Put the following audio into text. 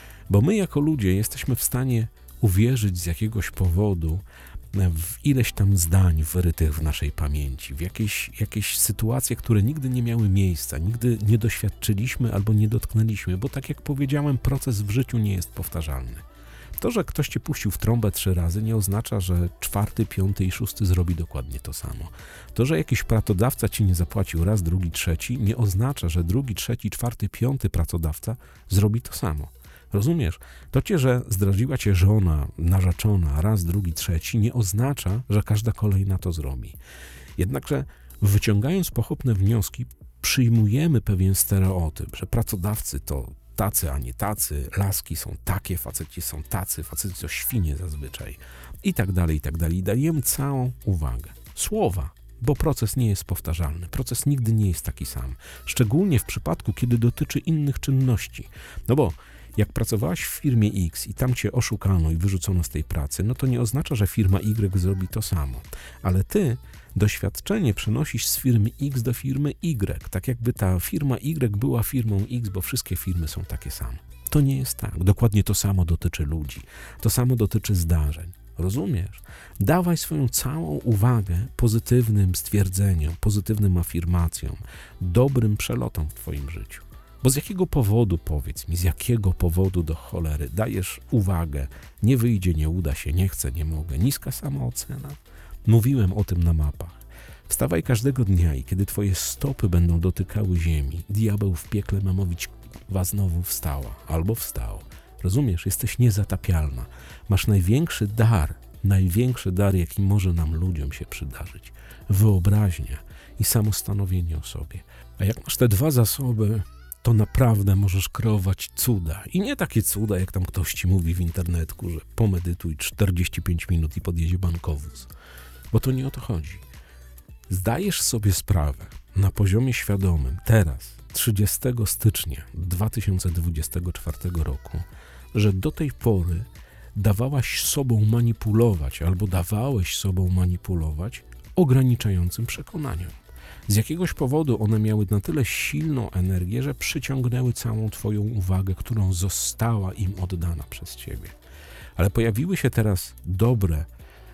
Bo my, jako ludzie, jesteśmy w stanie uwierzyć z jakiegoś powodu w ileś tam zdań wyrytych w naszej pamięci, w jakieś, jakieś sytuacje, które nigdy nie miały miejsca, nigdy nie doświadczyliśmy albo nie dotknęliśmy, bo tak jak powiedziałem, proces w życiu nie jest powtarzalny. To, że ktoś cię puścił w trąbę trzy razy, nie oznacza, że czwarty, piąty i szósty zrobi dokładnie to samo. To, że jakiś pracodawca ci nie zapłacił raz, drugi, trzeci, nie oznacza, że drugi, trzeci, czwarty, piąty pracodawca zrobi to samo. Rozumiesz? To cię, że zdradziła cię żona, narzeczona, raz, drugi, trzeci, nie oznacza, że każda kolejna to zrobi. Jednakże wyciągając pochopne wnioski, przyjmujemy pewien stereotyp, że pracodawcy to tacy, a nie tacy, laski są takie, faceci są tacy, faceci to świnie zazwyczaj i tak dalej, i tak dalej. Dajemy całą uwagę. Słowa, bo proces nie jest powtarzalny. Proces nigdy nie jest taki sam. Szczególnie w przypadku, kiedy dotyczy innych czynności. No bo jak pracowałaś w firmie X i tam cię oszukano i wyrzucono z tej pracy, no to nie oznacza, że firma Y zrobi to samo. Ale ty doświadczenie przenosisz z firmy X do firmy Y, tak jakby ta firma Y była firmą X, bo wszystkie firmy są takie same. To nie jest tak. Dokładnie to samo dotyczy ludzi. To samo dotyczy zdarzeń. Rozumiesz? Dawaj swoją całą uwagę pozytywnym stwierdzeniom, pozytywnym afirmacjom, dobrym przelotom w Twoim życiu. Bo z jakiego powodu, powiedz mi, z jakiego powodu do cholery dajesz uwagę, nie wyjdzie, nie uda się, nie chcę, nie mogę, niska samoocena? Mówiłem o tym na mapach. Wstawaj każdego dnia i kiedy twoje stopy będą dotykały ziemi, diabeł w piekle ma mówić, was znowu wstała albo wstał. Rozumiesz, jesteś niezatapialna. Masz największy dar, największy dar, jaki może nam ludziom się przydarzyć. Wyobraźnia i samostanowienie o sobie. A jak masz te dwa zasoby, to naprawdę możesz kreować cuda. I nie takie cuda, jak tam ktoś ci mówi w internetku, że pomedytuj 45 minut i podjedzie bankowóz. Bo to nie o to chodzi. Zdajesz sobie sprawę na poziomie świadomym teraz, 30 stycznia 2024 roku, że do tej pory dawałaś sobą manipulować albo dawałeś sobą manipulować ograniczającym przekonaniom. Z jakiegoś powodu one miały na tyle silną energię, że przyciągnęły całą Twoją uwagę, którą została im oddana przez Ciebie. Ale pojawiły się teraz dobre